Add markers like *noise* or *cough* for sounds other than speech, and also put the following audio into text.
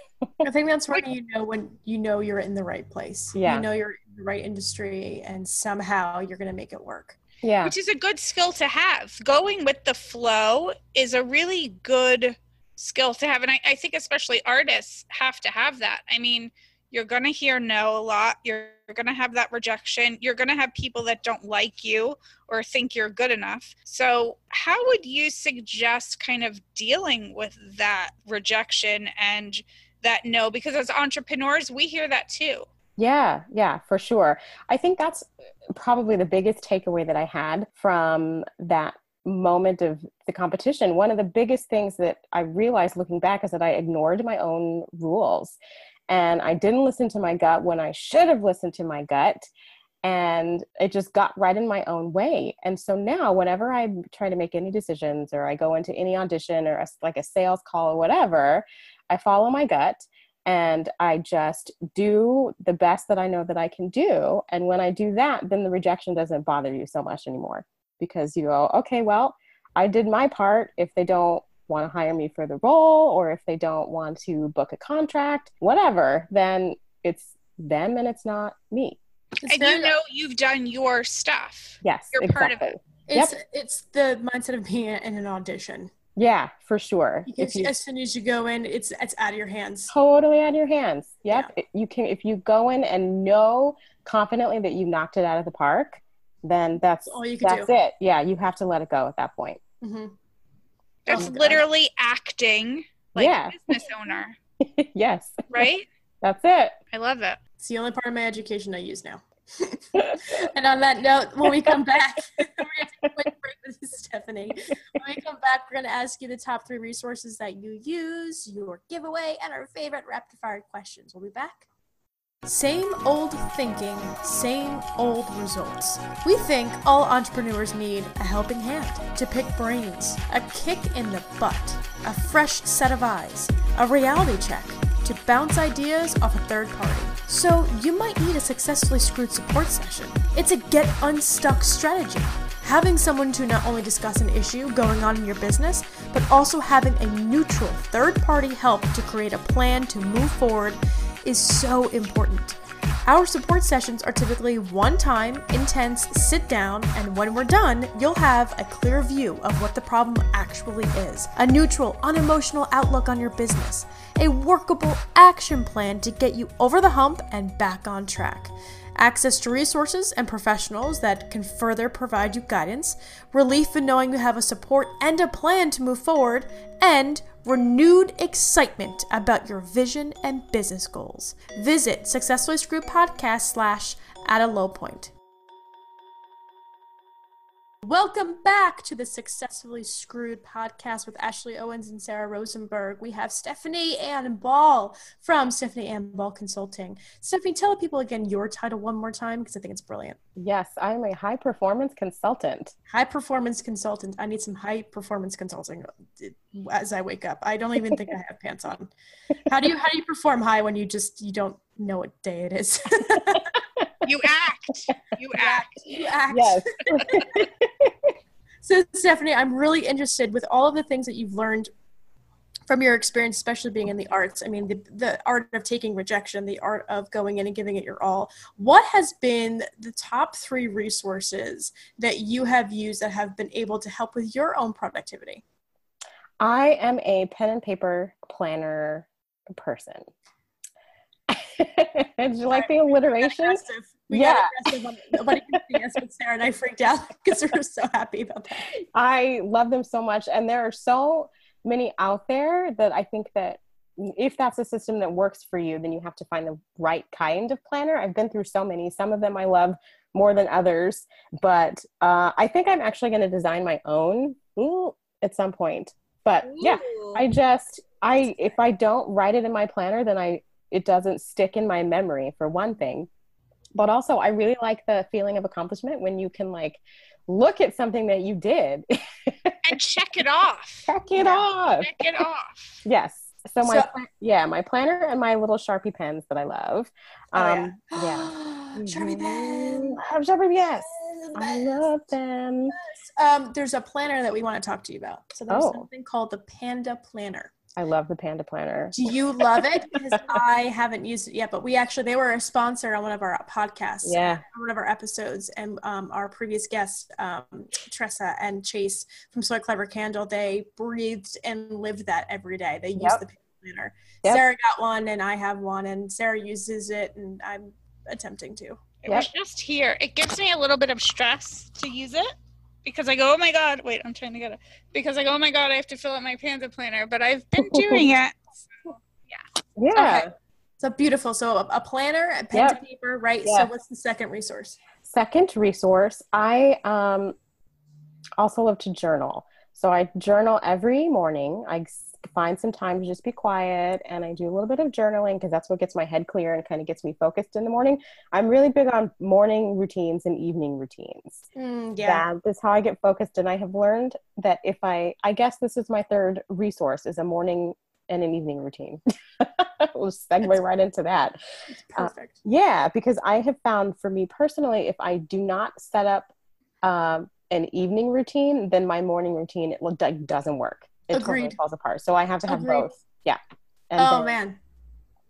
I think that's when you know when you know you're in the right place. Yeah. You know you're in the right industry and somehow you're gonna make it work. Yeah. which is a good skill to have. Going with the flow is a really good skill to have. And I, I think especially artists have to have that. I mean, you're going to hear no a lot. You're going to have that rejection. You're going to have people that don't like you or think you're good enough. So, how would you suggest kind of dealing with that rejection and that no? Because as entrepreneurs, we hear that too. Yeah, yeah, for sure. I think that's probably the biggest takeaway that I had from that moment of the competition. One of the biggest things that I realized looking back is that I ignored my own rules and I didn't listen to my gut when I should have listened to my gut. And it just got right in my own way. And so now, whenever I try to make any decisions or I go into any audition or a, like a sales call or whatever, I follow my gut and I just do the best that I know that I can do. And when I do that, then the rejection doesn't bother you so much anymore because you go, okay, well, I did my part. If they don't want to hire me for the role or if they don't want to book a contract, whatever, then it's them and it's not me. It's and very- you know you've done your stuff. Yes, You're exactly. part of it. it's it's the mindset of being in an audition. Yeah, for sure. Because you as soon as you go in, it's it's out of your hands. totally out of your hands. Yep. It- You can if you go in and know confidently that you knocked it out of the park, then that's all you can that's do. it. Yeah, you have to let it go at that point. hmm That's Oh, God. literally acting like Yeah. a business owner, *laughs* yes, right? that's it. I love it. It's the only part of my education I use now. *laughs* and on that note, when we come back, *laughs* we're going to take a quick break with Stephanie. When we come back, we're going to ask you the top three resources that you use, your giveaway, and our favorite rapid fire questions. We'll be back. Same old thinking, same old results. We think all entrepreneurs need a helping hand to pick brains, a kick in the butt, a fresh set of eyes, a reality check to bounce ideas off a third party. So you might need a successfully screwed support session. It's a get unstuck strategy. Having someone to not only discuss an issue going on in your business, but also having a neutral third party help to create a plan to move forward is so important. Our support sessions are typically one time, intense, sit down, and when we're done, you'll have a clear view of what the problem actually is, a neutral, unemotional outlook on your business, a workable action plan to get you over the hump and back on track. Access to resources and professionals that can further provide you guidance, relief in knowing you have a support and a plan to move forward, and renewed excitement about your vision and business goals. Visit Successfully Screwed Podcast slash at a low point. Welcome back to the Successfully Screwed podcast with Ashley Owens and Sarah Rosenberg. We have Stephanie Ann Ball from Stephanie Ann Ball Consulting. Stephanie, tell people again your title one more time because I think it's brilliant. Yes, I'm a high performance consultant. High performance consultant. I need some high performance consulting uh, as I wake up. I don't even think I have pants on. How do you how do you perform high when you just you don't know what day it is? *laughs* You act. You act. *laughs* You act. Yes. So, Stephanie, I'm really interested with all of the things that you've learned from your experience, especially being in the arts. I mean, the, the art of taking rejection, the art of going in and giving it your all. What has been the top three resources that you have used that have been able to help with your own productivity? I am a pen and paper planner person. *laughs* Did you like the alliteration? We Yeah. got aggressive on- Nobody can see us, but Sarah and I freaked out *laughs* because we were so happy about that. I love them so much, and there are so many out there that I think that if that's a system that works for you, then you have to find the right kind of planner. I've been through so many. Some of them I love more than others, but uh, I think I'm actually going to design my own ooh, at some point. But yeah, I just I if I don't write it in my planner, then I it doesn't stick in my memory for one thing. But also I really like the feeling of accomplishment when you can like look at something that you did, and *laughs* check it off. check it Yeah. off. Check it off. *laughs* Yes. So my So- yeah, my planner and my little Sharpie pens that I love. Oh, Um *gasps* yeah. Sharpie pen. Mhm. Love Sharpie yes. I love them. Um, there's a planner that we want to talk to you about. So there's Oh. something called the Panda Planner. I love the Panda Planner. Do you love it? Because I haven't used it yet, but we actually they were a sponsor on one of our podcasts. Yeah. on one of our episodes, and um, our previous guests, um, Tressa and Chase from Soy Clever Candle, they breathed and lived that every day. They use Yep. the Panda Planner. Yep. Sarah got one, and I have one, and Sarah uses it, and I'm attempting to. It was just here. It gives me a little bit of stress to use it because I go, oh my god, wait, I'm trying to get it. Because I go, oh my god, I have to fill out my Panda planner, but I've been *laughs* doing it. Yeah. Yeah. Okay. So beautiful. So a, a planner, a pen Yep. to paper, right? Yeah. So what's the second resource? Second resource, I um, also love to journal. So I journal every morning. I s- find some time to just be quiet and I do a little bit of journaling because that's what gets my head clear and kind of gets me focused in the morning. I'm really big on morning routines and evening routines. Mm, yeah. That is how I get focused. And I have learned that if I, I guess this is my third resource is a morning and an evening routine. *laughs* we'll segue right into that. uh, Perfect. Yeah, because I have found for me personally, if I do not set up um, an evening routine, then my morning routine it like, doesn't work. It totally Agreed. falls apart. So I have to have Agreed. both. Yeah. And oh then- man,